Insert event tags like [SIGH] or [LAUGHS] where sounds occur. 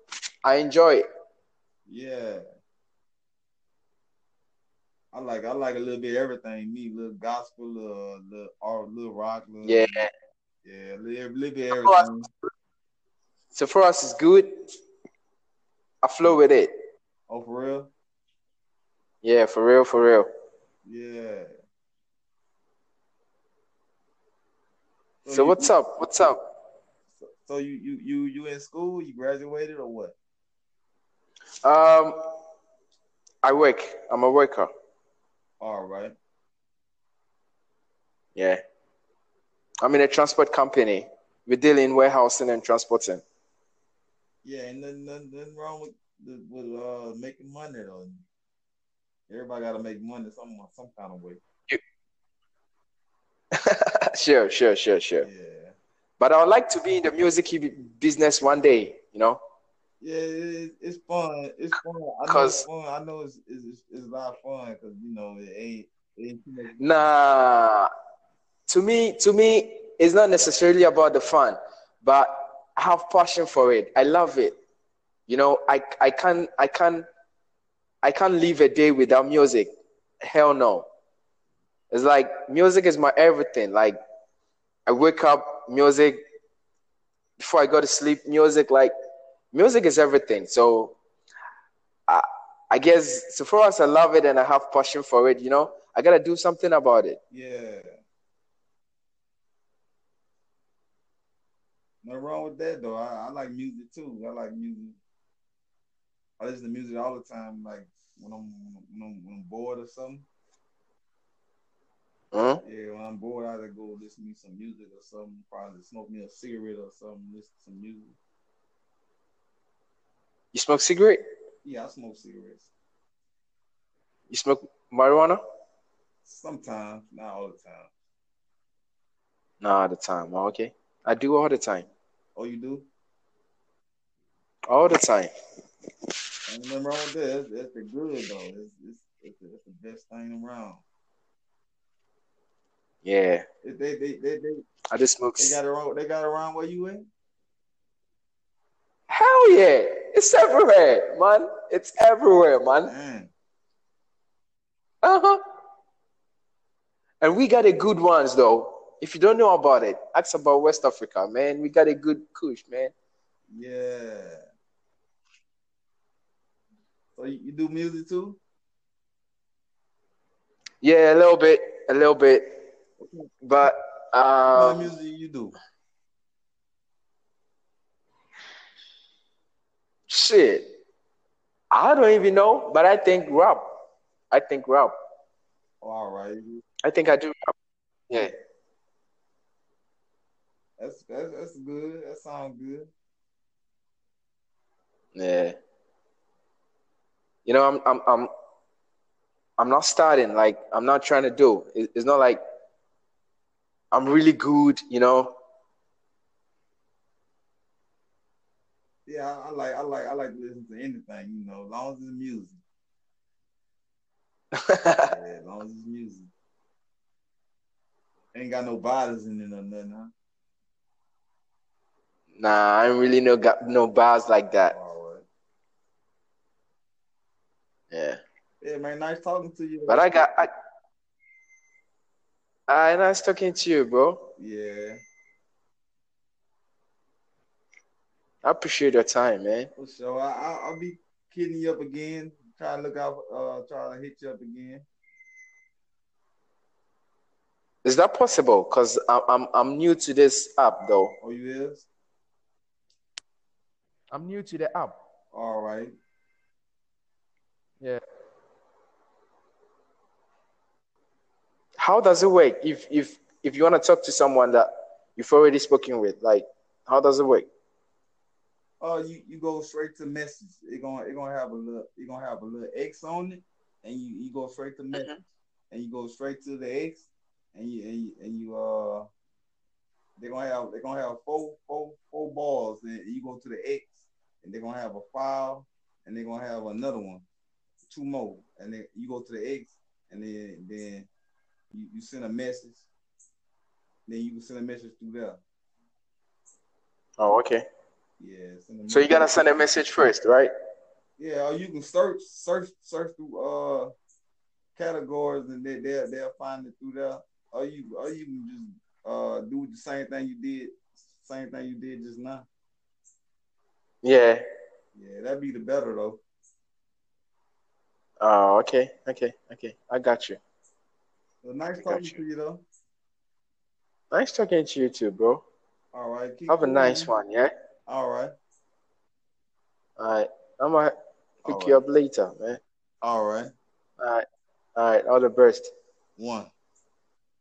I enjoy it. Yeah. I like I like a little bit of everything. Me, little gospel, little little, or little rock, little Yeah. yeah, little, little bit of course. everything. So for us, it's good. I flow with it. Oh, for real? Yeah, for real, for real. Yeah. So you- what's up? What's up? So you you you you in school? You graduated or what? Um, I work. I'm a worker. All right. Yeah. I'm in a transport company. We deal in warehousing and transporting. [LAUGHS] Yeah, ain't nothing, nothing, nothing wrong with the- with uh making money though. Everybody gotta make money some some kind of way. sure, sure, sure, sure. Yeah. But I would like to be in the music e- business one day, you know? Yeah, it, it's fun. It's fun. I know it's 'Cause- fun. I know it's it's, it's, it's a lot of fun because you know it ain't. It ain't too much. Nah. To me, to me, it's not necessarily about the fun, but I have passion for it. I love it. You know, I I can I can I can't live a day without music. Hell no. It's like music is my everything. Like I wake up, music. Before I go to sleep, music. Like music is everything. So I, I guess so for us, I love it and I have passion for it. You know, I gotta do something about it. Yeah. Nothing wrong with that though. I, I like music too. I like music. I listen to music all the time. Like when I'm when I'm, when I'm bored or something. Mm? Yeah, when I'm bored, I just go listen to me some music or something. Probably smoke me a cigarette or something. Listen to some music. You smoke cigarette? Yeah, I smoke cigarettes You smoke marijuana? sometimes, not all the time. Nah, all the time. Oh, okay, I do all the time. Oh, you do? All the time. Ain't nothing wrong with that. That's, that's the good though. It's, it's, it's, the, it's the best thing around. Yeah, If they they they they, I just smoke. they got around they got around where you at? Hell yeah, it's everywhere, man. It's everywhere, man. Man, Uh-huh. And we got a good ones though. If you don't know about it, ask about West Africa, man. We got a good kush, man. yeah. So you, you do music too? Yeah, a little bit, a little bit. But What kind um, of music you do? Shit. I don't even know, but I think rap. I think rap. Oh, all right. I think I do rap. Yeah. That's that's that's good. That sounds good. Yeah. You know, I'm I'm I'm I'm not starting. Like I'm not trying to do. It- It's not like I'm really good. You know. [LAUGHS] Yeah, I, I like I like I like to listen to anything, you know, as long as it's music. Yeah, as long as it's music. Ain't got no bodies in it or nothing, huh? nah, I ain't really no got no bars like that. All right. Yeah. Yeah, man, nice talking to you. But I got. I, I nice talking to you, bro. Yeah. I appreciate your time, man. For sure. I, I, I'll be hitting you up again. Try to look out, uh, try to hit you up again. Is that possible? Cause I, I'm I'm new to this app though. Oh, you is? I'm new to the app. All right. How does it work? If if if you want to talk to someone that you've already spoken with, like how does it work? Uh, you, you go straight to message. It gonna it gonna have a little it gonna have a little X on it, and you, you go straight to message, and you go straight to the X, and you and you, and you uh they're gonna have they're gonna have four four four balls, and you go to the X, and they're gonna have a file, and they're gonna have another one, two more, and then you go to the X, and then then you, you send a message, then you can send a message through there. Oh, okay. Yeah. Send a So you message. gotta send a message first, right? Yeah, or you can search, search, search through uh categories, and they they'll, they'll find it through there. Or you or you can just uh do the same thing you did, same thing you did just now. Yeah. Yeah, that'd be the better though. Oh, okay, okay, okay. I got you. So nice I got talking you. to you though. Nice talking to you too, bro. All right, keep Have a nice moving. one, yeah. All right, All right. I'm gonna pick All you right. up later, man. all right, All right. All right. All the best. one.